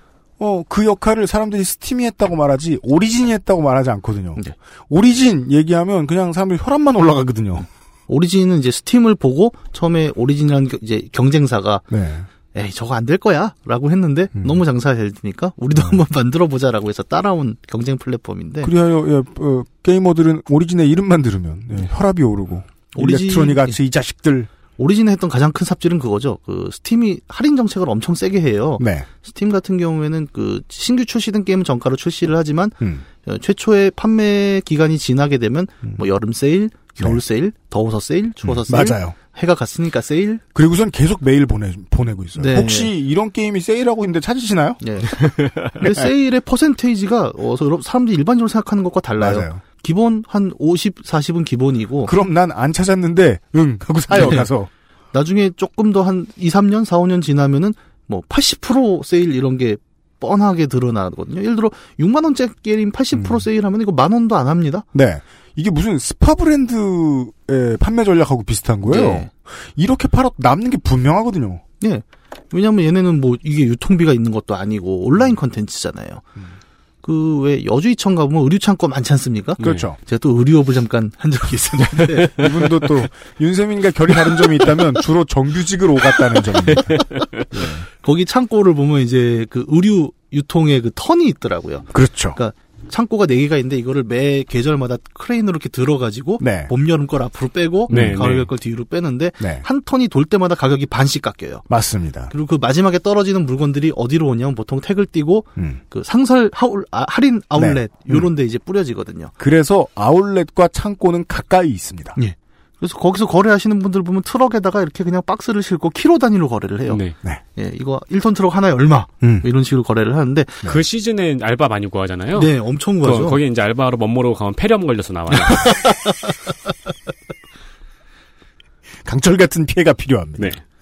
어 그 역할을 사람들이 스팀이 했다고 말하지 오리진이 했다고 말하지 않거든요. 네. 오리진 얘기하면 그냥 사람들 혈압만 올라가거든요. 오리진은 이제 스팀을 보고 처음에 오리진이라는 겨- 이제 경쟁사가 네. 에이 저거 안 될 거야라고 했는데 음. 너무 장사가 잘 되니까 우리도 한번 만들어 보자라고 해서 따라온 경쟁 플랫폼인데 그리하여 예, 어, 게이머들은 오리진의 이름만 들으면 예, 혈압이 오르고 오리진- 일렉트로닉 아츠 이 자식들. 오리진이 했던 가장 큰 삽질은 그거죠. 그 스팀이 할인 정책을 엄청 세게 해요. 네. 스팀 같은 경우에는 그 신규 출시된 게임은 정가로 출시를 하지만 음. 어, 최초의 판매 기간이 지나게 되면 뭐 여름 세일, 겨울 네. 세일, 더워서 세일, 추워서 세일, 맞아요. 해가 갔으니까 세일. 그리고선 계속 메일 보내 보내고 있어요. 네. 혹시 이런 게임이 세일하고 있는데 찾으시나요? 네. 근데 세일의 퍼센테이지가 어, 서- 사람들이 일반적으로 생각하는 것과 달라요. 맞아요. 기본 한 50, 40은 기본이고 그럼 난 안 찾았는데 응 하고 사요 네. 가서. 나중에 조금 더 한 2, 3년, 4, 5년 지나면은 뭐 80% 세일 이런 게 뻔하게 드러나거든요. 예를 들어 6만 원짜리 게임 80% 음. 세일하면 이거 만 원도 안 합니다. 네. 이게 무슨 스파 브랜드의 판매 전략하고 비슷한 거예요. 네. 이렇게 팔아도 남는 게 분명하거든요. 예. 왜냐면 얘네는 뭐 이게 유통비가 있는 것도 아니고 온라인 컨텐츠잖아요. 그왜 여주이천 가보면 의류 창고 많지 않습니까? 그렇죠. 제가 또 의류업을 잠깐 한 적이 있었는데 이분도 또 윤세민과 결이 다른 점이 있다면 주로 정규직을 오갔다는 점입니다. 거기 창고를 보면 이제 그 의류 유통의 그 턴이 있더라고요. 그렇죠. 그러니까 창고가 네 개가 있는데 이거를 매 계절마다 크레인으로 이렇게 들어가지고 네. 봄 여름 걸 앞으로 빼고 네, 가을 네. 걸 뒤로 빼는데 네. 한 턴이 돌 때마다 가격이 반씩 깎여요. 맞습니다. 그리고 그 마지막에 떨어지는 물건들이 어디로 오냐면 보통 택을 띄고 음. 그 상설 하울, 아, 할인 아울렛 네. 요런 데 이제 뿌려지거든요. 그래서 아울렛과 창고는 가까이 있습니다. 예. 그래서 거기서 거래하시는 분들 보면 트럭에다가 이렇게 그냥 박스를 싣고 키로 단위로 거래를 해요. 네. 예, 이거 1톤 트럭 하나에 얼마? 음. 이런 식으로 거래를 하는데 그 시즌에 알바 많이 구하잖아요. 네, 엄청 거, 구하죠. 거기 이제 알바로 멋모르고 가면 폐렴 걸려서 나와요. 강철 같은 피해가 필요합니다. 네.